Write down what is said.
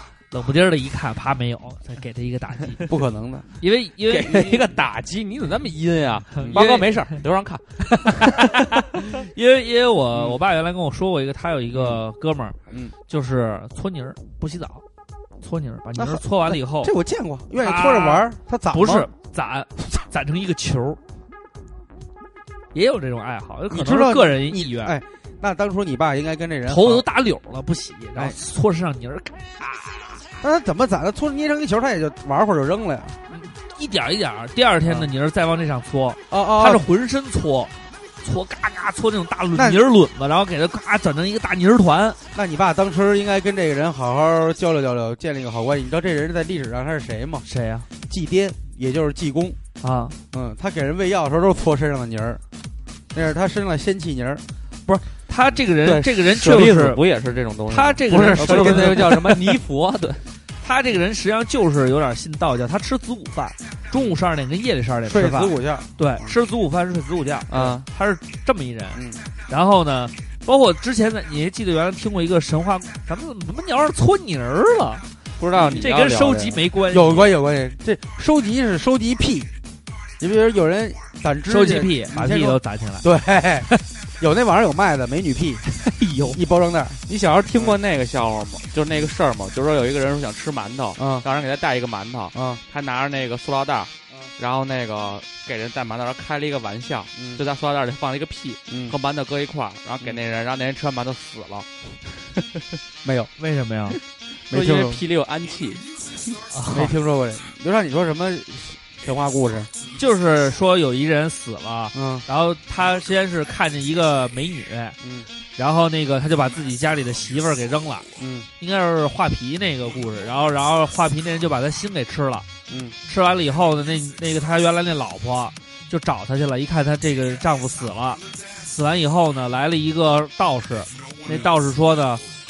冷不丁儿的一看，啪没有，再给他一个打击，不可能的。因为因为给了一个打击，你怎么那么阴啊？因八为哥没事儿，留让看。因为因为我我爸原来跟我说过一个，他有一个哥们儿，嗯，就是搓泥儿不洗澡，搓泥儿把泥儿搓完了以后这，我见过，愿意搓着玩儿，他咋啊不是攒攒成一个球儿，也有这种爱好，有可你能知道是个人意愿。哎那当初你爸应该跟这人头好哎都打绺了，不洗，然后搓身上泥儿，咔那他怎么攒的？搓捏成一球，他也就玩会儿就扔了呀。一点儿一点儿。第二嗯天的泥儿再往那上搓，哦哦他是浑身搓，搓嘎嘎搓那种大那轮泥儿轮子，然后给它嘎整成一个大泥儿团。那你爸当时应该跟这个人好好交流交流，建立一个好关系。你知道这人在历史上他是谁吗？谁呀？祭奠，也就是济公。啊，嗯，他给人喂药的时候都是搓身上的泥儿，那是他身上的仙气泥儿。他这个人，对这个人舍就利子是不也是这种东西吗？他这个人，不是那个叫什么 泥佛？对，他这个人实际上就是有点信道教，他吃子午饭，中午十二点跟夜里十二点睡吃子饭，午觉，对，吃子午饭睡子午觉，啊，他是这么一人。嗯然后呢，包括之前的，你还记得原来听过一个神话，咱们怎么聊上搓泥儿了？不知道你这要跟聊收个集没关系，有关有关系。这收集是收集屁，你比如有人攒指甲收集，癖，把先屁说都攒起 来。对， 有那网上有卖的美女屁，哎呦， 一包装袋儿，你小时候听过那个笑话吗？就是那个事儿吗？就是说有一个人说想吃馒头，嗯让人给他带一个馒头，嗯他拿着那个塑料袋儿嗯，然后那个给人带馒头，然后开了一个玩笑，嗯就在塑料袋儿里放了一个屁，嗯和，馒头搁一块儿，然后给那人，让那人吃完馒头死了，没有，为什么呀？没说听因为说屁里有氨气。没听说过这。刘畅，你说什么神话故事？就是说有一人死了，嗯然后他先是看见一个美女，嗯然后那个他就把自己家里的媳妇儿给扔了，嗯应该是画皮那个故事。然后，然后画皮那人就把他心给吃了，嗯吃完了以后呢，那那个他原来那老婆就找他去了，一看他这个丈夫死了，死完以后呢，来了一个道士，那道士说呢，